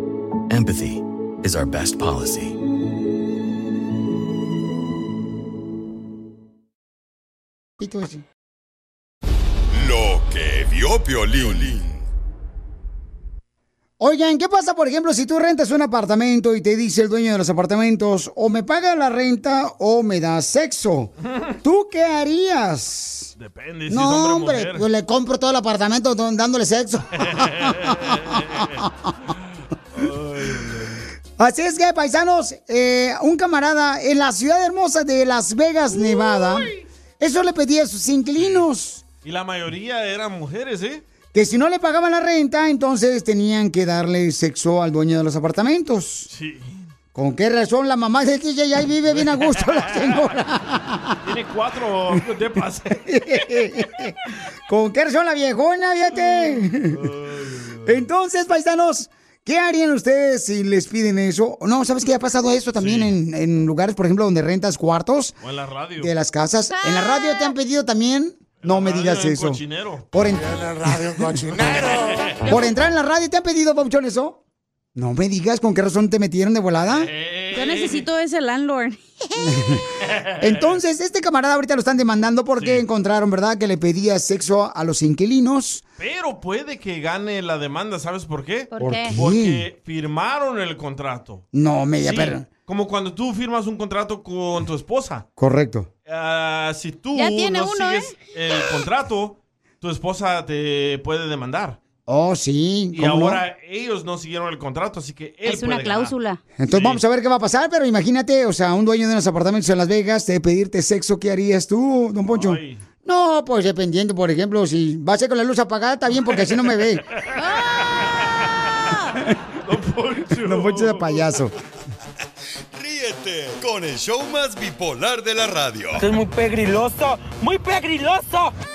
empathy is our best policy. Oigan, ¿qué pasa, por ejemplo, si tú rentas un apartamento y te dice el dueño de los apartamentos, o me paga la renta o me da sexo? ¿Tú qué harías? Depende si no, es hombre hombre, mujer. pues le compro todo el apartamento dándole sexo. Así es que, paisanos, eh, un camarada en la ciudad hermosa de Las Vegas, Nevada, eso le pedía a sus inquilinos. Y la mayoría eran mujeres, ¿eh? Que si no le pagaban la renta, entonces tenían que darle sexo al dueño de los apartamentos. Sí. ¿Con qué razón la mamá de que ya vive bien a gusto la señora? Tiene cuatro de pase. ¿Con qué razón la viejona, fíjate? Entonces, paisanos, ¿qué harían ustedes si les piden eso? No, ¿sabes qué ha pasado eso también en, en lugares, por ejemplo, donde rentas cuartos O en la radio. de las casas? ¿En la radio te han pedido también? No me digas eso. cochinero. Por, en- radio cochinero. por entrar en la radio te han pedido, Pauchón, eso. No me digas con qué razón te metieron de volada. Yo necesito ese landlord. Entonces, este camarada ahorita lo están demandando porque encontraron, ¿verdad?, que le pedía sexo a los inquilinos. Pero puede que gane la demanda, ¿sabes por qué? ¿Por qué? Porque firmaron el contrato. No, media Sí, perra. Como cuando tú firmas un contrato con tu esposa. Correcto. Ah, si tú Ya tiene no uno, ¿eh? sigues el contrato, tu esposa te puede demandar. Oh, sí. Y ahora ellos no siguieron el contrato, así que él Es una puede ganar. cláusula. Entonces vamos a ver qué va a pasar, pero imagínate, o sea, un dueño de unos apartamentos en Las Vegas te pedirte sexo, ¿qué harías tú, don Poncho? No, pues dependiendo, por ejemplo, si va a ser con la luz apagada, está bien, porque así no me ve. Don Poncho de payaso. Con el show más bipolar de la radio. Esto es muy pegriloso, muy pegriloso.